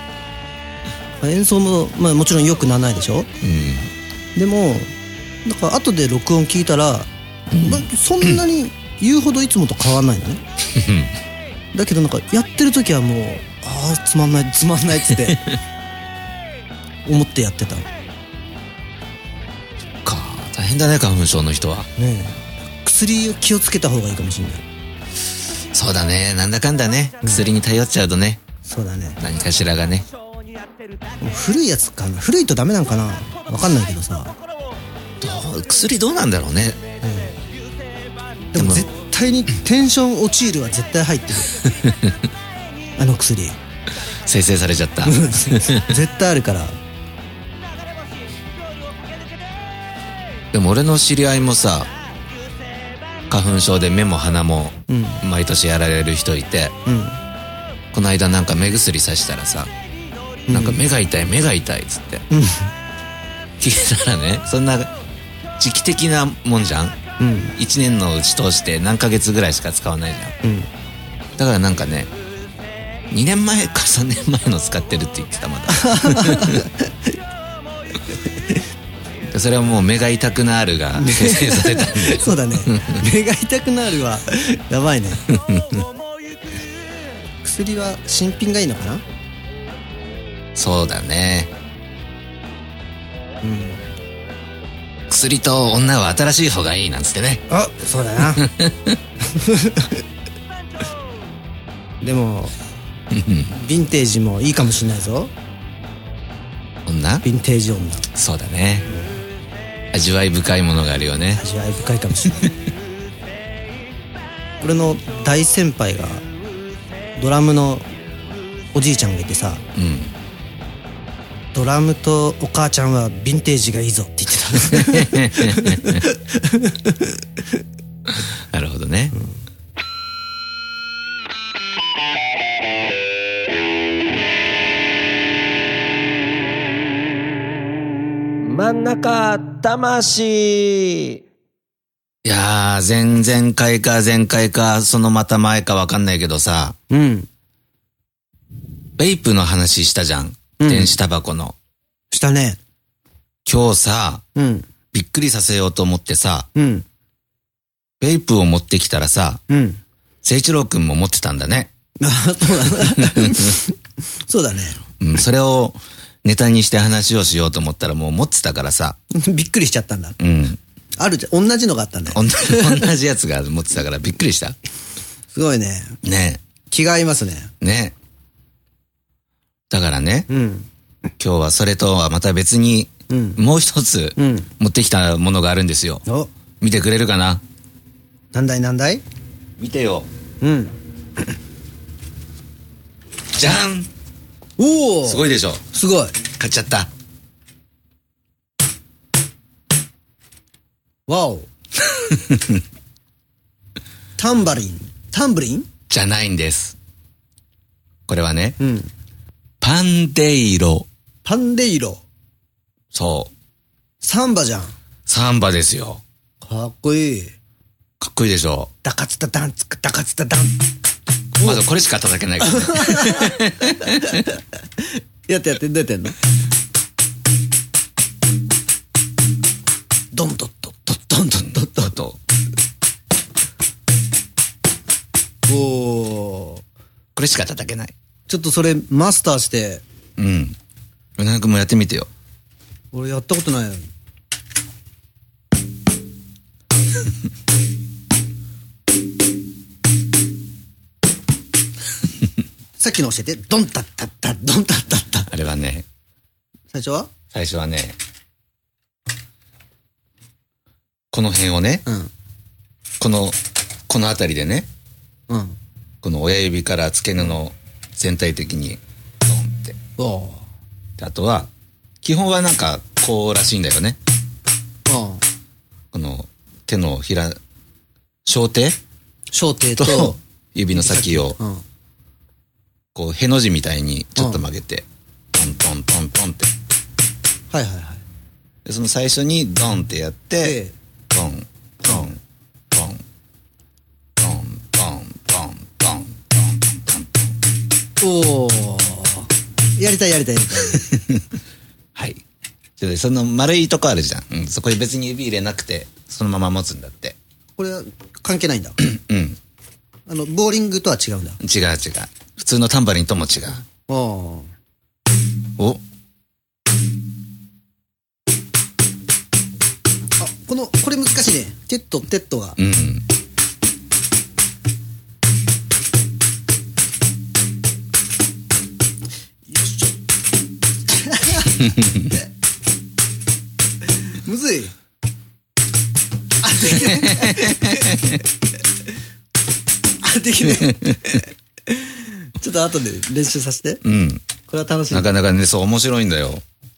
演奏も、まあ、もちろん良くならないでしょうんでもなんか後で録音聞いたら、まそんなに言うほどいつもと変わんないのねだけどなんかやってる時はもうああつまんないつまんないっつって思ってやってたねか大変だね花粉症の人はえ薬を気をつけた方がいいかもしれないそうだねなんだかんだね薬に頼っちゃうとねそうだね何かしらがねもう古いやつかな古いとダメなんかなわかんないけどさ、どう薬どうなんだろうねうん、でも絶対にテンション陥るは絶対入ってる あの薬生成されちゃった 絶対あるからでも俺の知り合いもさ花粉症で目も鼻もうん毎年やられる人いて、うんこの間なんか目薬さしたらさ、なんか目が痛い目が痛いっつって、ん聞いたらねそんな時期的なもんじゃん うん1年のうち通して何ヶ月ぐらいしか使わないじゃん、うんだからなんかね2年前か3年前の使ってるって言ってたまだそれはもう目が痛くなるが生成されたんでそうだね目が痛くなるはやばいね薬は新品がいいのかな そうだね。薬と女は新しい方がいいなんつってね。あそうだな でもヴィンテージもいいかもしれないぞ女ヴィンテージ女そうだね。味わい深いものがあるよね。味わい深いかもしれ ない俺の大先輩がドラムのおじいちゃんがいてさうん。ドラムとお母ちゃんはヴィンテージがいいぞって言ってたなるほどね。真ん中魂いやー、前々回か前回か、そのまた前かわかんないけどさ、うんベイプの話したじゃん。うん電子タバコの。したね今日さ、うんびっくりさせようと思ってさ、うんベイプを持ってきたらさ、うん聖一郎くんも持ってたんだね。あそうだなそうだね うん、それをネタにして話をしようと思ったらもう持ってたからさ、びっくりしちゃったんだうん。あるじゃん同じのがあったんだよ同じ 同じやつが持ってたからびっくりした。すごいねね気が合いますねえ、ねえ。だからね、うん今日はそれとはまた別に、もう一つ、ん持ってきたものがあるんですよ。お見てくれるかななんだいなんだい見てよ。うんじゃんおおすごいでしょすごい買っちゃった。わ おタンバリンタンブリンじゃないんです。これはね、んパンデイロ。パンデイロそう。サンバじゃんサンバですよ。かっこいいかっこいいでしょ。ダカツタダンツクダカツタダンまずこれしか叩けないからね。やってやってどうやってやんのドンドッドッドッドンドッドッドッと。おーこれしか叩けない。ちょっとそれマスターしてうん。うなくんもやってみてよ。俺やったことないの さっきの教えてドンタッタッタドンタッタッタあれはね、最初は最初はね、この辺をね、うんこの、この辺りでね、うんこの親指から付け根の全体的に、ドンって。おーであとは、基本はなんか、こうらしいんだよね。うんこの、手のひら、小手小手とと、指の先を、うんこう、への字みたいにちょっと曲げて、トントントントンって。はいはいはいでその最初にドンってやってえ、ドン、ドン、ドン、ドン、ドン、ドン、ドン、ドン、ドン、ドン、おおやりたいやりたいやりたいはい。で、その丸いとこあるじゃん。うん、そこに別に指入れなくて、そのまま持つんだって。これは関係ないんだうん。あのボーリングとは違うんだ違う違う。普通のタンバリンとも違う。おーおあこのこれ難しいねテッドテッドがうん。 むずいあできねえあできねえちょっと後で練習させてうん。これは楽しいなかなかね、そう面白いんだよ。